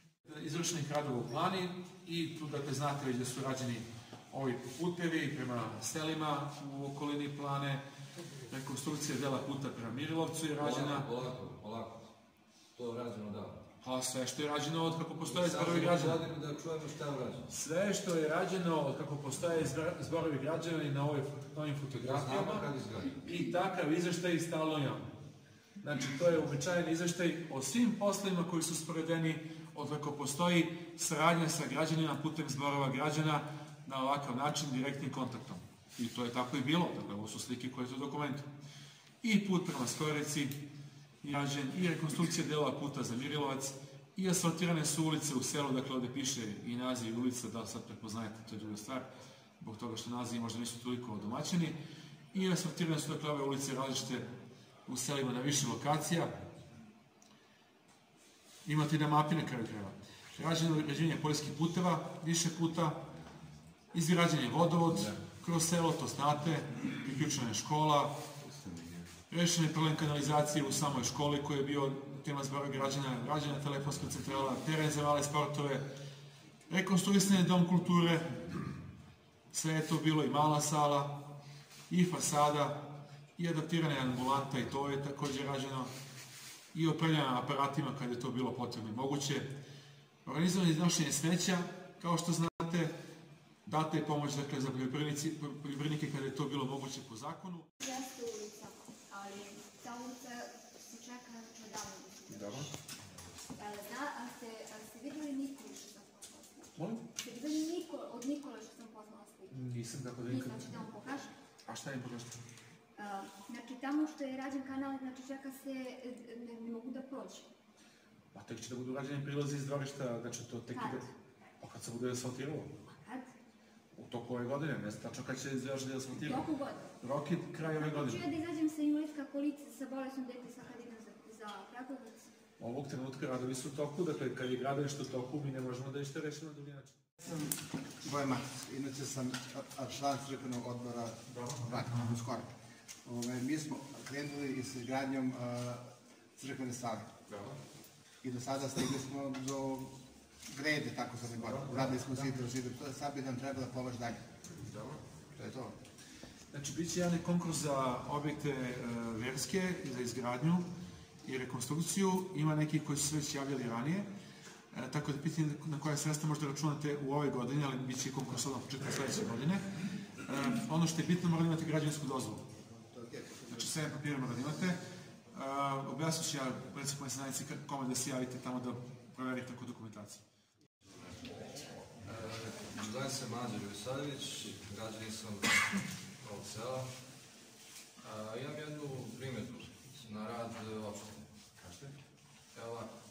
Izvršenih radova u plani i tu dakle znate već da su rađeni ovi putevi prema selima u okolini plane, rekonstrukcija dela puta prema Mirilovcu je rađena. Polako, polako. To je rađeno da. Pa sve što je rađeno od kako postoje zborovi građana. da čujemo šta je rađeno. Sve što je rađeno od kako postoje zborovi građana i na ovim fotografijama i takav izveštaj stalno imamo. Znači, to je uobičajen izveštaj o svim poslovima koji su sporedeni od kako postoji saradnja sa građanima putem zborova građana na ovakav način direktnim kontaktom. I to je tako i bilo, dakle, ovo su slike koje su dokumentu. I put prema Skorici, rađen, i rekonstrukcija dela puta za Mirilovac, i asfaltirane su ulice u selu, dakle ovde piše i naziv ulica, da sad prepoznajete, to je druga stvar, zbog toga što nazivi možda nisu toliko domaćeni, i asfaltirane su dakle ove ulice različite u selima na više lokacija. Imate i na mapi na kraju krajeva. Rađeno rađenje poljskih puteva, više puta, izgrađen je vodovod, kroz selo, to znate, priključena je škola, rešen je problem kanalizacije u samoj školi koji je bio tema zbora građana, građana telefonska centrala, teren za male sportove, rekonstruisan je dom kulture, sve je to bilo i mala sala, i fasada, i adaptirana je ambulanta i to je takođe rađeno, i opremljena aparatima kada je to bilo potrebno i moguće. Organizovano je iznošenje smeća, kao što znate, data je pomoć dakle, za poljoprivrednike kada je to bilo moguće po zakonu. Jeste ulica, ali ta ulica se čeka odavno da Dobro. Zna, a ste, a ste videli Nikolu što sam poslala sliku? Molim? Ste videli Nikol, od Nikola što sam poslala sliku? Nisam tako da nikad. znači da vam pokažem. A šta im pokažete? A, Znači tamo što je rađen kanal, znači čeka se, e, ne, ne mogu da prođu. Pa tek će da budu rađeni prilazi iz dvorišta, znači to tek Kad? ide. Pa kad se bude asfaltiralo. Kad? U toku ove godine, ne znam tačno kad će završiti asfaltiralo. Toku godina. Rok je kraj ove godine. ja da izađem sa invalidska kolica sa bolesnom dete sa idem za, za Kragovac. Ovog trenutka radovi su u toku, dakle kad je gradilište u toku, mi ne možemo da ništa rešimo na drugi način. sam Bojan Matić, inače sam član crkvenog odbora Vrak, u Skoro. Ove, mi smo krenuli i sa izgradnjom crkvene sale. I do sada stigli smo do grede, tako sam rekao. Uradili smo sidro, sidro, sad bi nam trebala pomoć dalje. To je to. Znači, bit će jedan konkurs za objekte e, verske, za izgradnju i rekonstrukciju. Ima neki koji su se već javljali ranije. E, tako da pitanje na koje sredstva možete računate u ovoj godini, ali bit će konkurs odmah početka sledeće godine. E, ono što je bitno, morate imati građansku dozvolu. Znači, sve papire morate imate. Uh, objasnit ja, recimo, na stranici kome da se javite tamo da proverite tako dokumentaciju. Zovem se Mađar Jusarević, građanin sam ovog sela. A, imam jednu primjedbu na rad e, opštine. Kažete? Evo ovako,